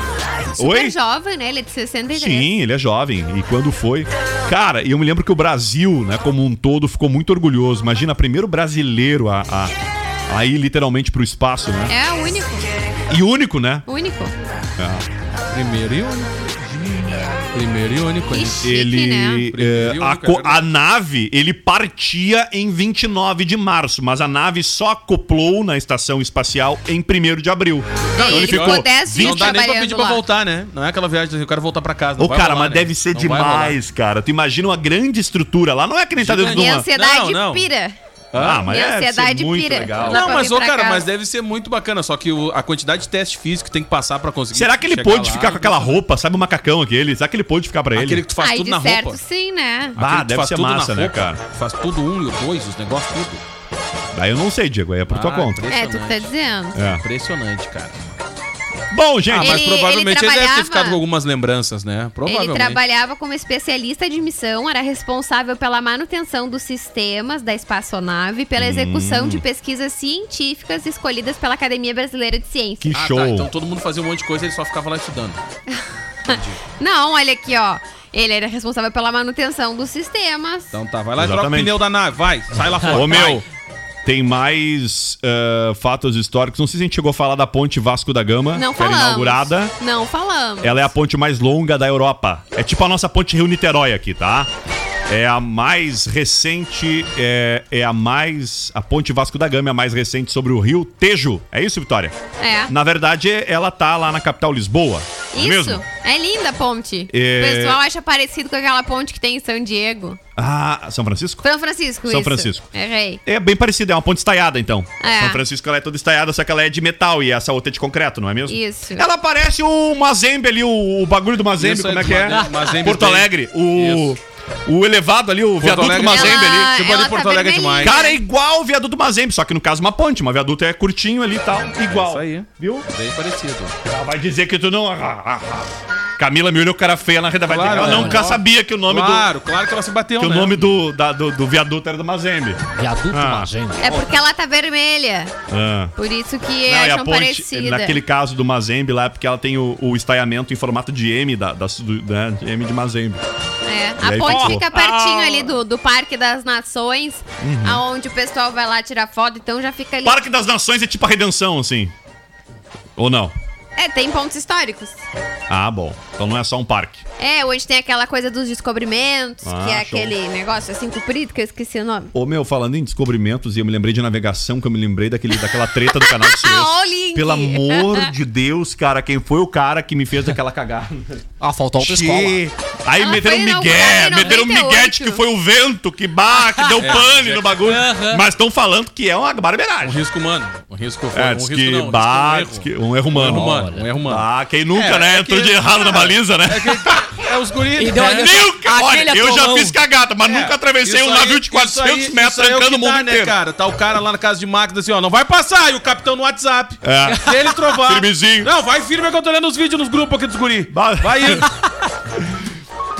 Super Oi? jovem, né? Ele é de 63. Sim, ele é jovem. E quando foi. Cara, e eu me lembro que o Brasil, né, como um todo, ficou muito orgulhoso. Imagina, primeiro brasileiro a. a... a ir literalmente pro espaço, né? É o único. É. E único, né? Único. Primeiro e único. Primeiro e único. Que hein? chique, né? Ele. Primeiro eh, e a, único, co- é verdade. a nave, ele partia em 29 de março, mas a nave só acoplou na estação espacial em 1 de abril. Então, Não, ele ficou 10 Não dias dá nem pra pedir trabalhando pra lá. voltar, né? Não é aquela viagem assim, eu quero voltar pra casa. não Ô, vai cara, rolar, mas né? deve ser Não vai rolar. demais, cara. Tu imagina uma grande estrutura lá. Não é que nem tá dentro de Minha uma. ansiedade Não, não. pira. Ah, mas Minha deve ser ansiedade muito pira. legal. Dá Não, pra mas, vir ô, pra cara, casa. mas deve ser muito bacana. Só que o- a quantidade de teste físico que tem que passar pra conseguir. Será que ele chegar pôde lá, né? ficar com aquela roupa, sabe, o macacão aquele? Será que ele pôde ficar pra ele? Aquele que tu faz Aí, tudo de na certo, roupa. sim, né? Bah, Aquele que tu deve faz ser tudo na massa, né, roupa. cara? Faz tudo um e o dois, os negócios tudo. Daí eu não sei, Diego. Aí é por tua Ah, conta. É, tu que tá dizendo. É. Impressionante, cara. Bom, gente. Ah, mas Ele- provavelmente ele ele, deve trabalhava- ter ficado com algumas lembranças, né? Provavelmente. Ele trabalhava como especialista de missão, era responsável pela manutenção dos sistemas da espaçonave e pela execução de pesquisas científicas escolhidas pela Academia Brasileira de Ciência. Que Ah, show. tá. Então todo mundo fazia um monte de coisa e ele só ficava lá estudando. Não, olha aqui, ó. Ele era responsável pela manutenção dos sistemas. Então tá, vai lá e troca o Exatamente. pneu da nave. Vai, sai lá fora. Ô, vai. meu. Tem mais ah, fatos históricos. Não sei se a gente chegou a falar da ponte Vasco da Gama, Não que era falamos. inaugurada. Não falamos. Ela é a ponte mais longa da Europa. É tipo a nossa ponte Rio-Niterói aqui, tá? É a mais recente, é, é a mais. A ponte Vasco da Gama é a mais recente sobre o rio Tejo. É isso, Vitória? É. Na verdade, ela tá lá na capital Lisboa. não é Isso. mesmo? É linda a ponte. É. O pessoal acha parecido com aquela ponte que tem em São Diego. Ah, São Francisco? São Francisco, São isso. Francisco. Errei. É bem parecido, é uma ponte estaiada, então. É. São Francisco ela é toda estaiada, só que ela é de metal e essa outra é de concreto, não é mesmo? Isso. Ela parece o Mazembe ali, o, o bagulho do Mazembe, Isso, como é do que é? Mazembe, Ah, Mazembe Porto tem. Alegre, o, o elevado ali, o viaduto do Alegre. Mazembe ali. Ela- Tipo ali ela Porto tá Alegre é vermelhinha. demais. Cara, é igual o viaduto do Mazembe, só que no caso uma ponte, uma viaduto é curtinho ali e tal, igual. isso aí. Viu? Bem parecido. Ah, Vai dizer que tu não... ah, ah, ah. Camila me olhou cara feia na rede, vai Claro, dizer, ela é. nunca sabia que o nome claro, claro que ela se bateu, do... Que o né? nome do, da- do, do viaduto era do Mazembe. Viaduto Ah. Magenta. É porque ela tá vermelha. Ah. Por isso que Não, e a acham ponte, parecida. naquele caso do Mazembe lá, é porque ela tem o, o estaiamento em formato de M, da, da, do- da- de M de Mazembe. E É, a aí ponte ficou. fica pertinho ali do, do Parque das Nações, aonde o pessoal vai lá tirar foto, então já fica ali. Uhum. Parque das Nações é tipo a redenção, assim. Ou não? É, tem pontos históricos. Ah, bom. Então não é só um parque. É, hoje tem aquela coisa dos descobrimentos, Ah, que é show. aquele negócio assim comprido, que eu esqueci o nome. Ô, meu, falando em descobrimentos, e eu me lembrei de navegação, que eu me lembrei daquele, daquela treta do canal de Suez. Ó, o link. Pelo amor de Deus, cara, quem foi o cara que me fez aquela cagada? Ah, faltou autoescola. Che. Aí Ela meteram foi um inaugurada migué, em meteram um migué de 98. que foi o vento que bah, que deu pane no bagulho. Aham. Mas estão falando que é uma Um barbeiragem. risco humano. Um risco foi. É, um diz risco que não, um risco, bate, que um erro humano. humano. Um erro humano. Ah, quem nunca, É, né? é Entrou que- de errado na cara, baliza, né? É os guris. E deu né? uma É. Nunca! Olha, Aquele eu já atolão. fiz cagada, mas É, nunca atravessei isso um aí- navio de isso 400 aí- metros isso aí é o trancando o que mundo dá, inteiro. Né, cara? Tá o cara lá na casa de máquinas assim, ó, não vai passar. E o capitão no WhatsApp. É. Se ele trovar. Firmezinho. Não, vai firme que eu tô olhando os vídeos nos grupos aqui dos guri. Bah. Vai indo.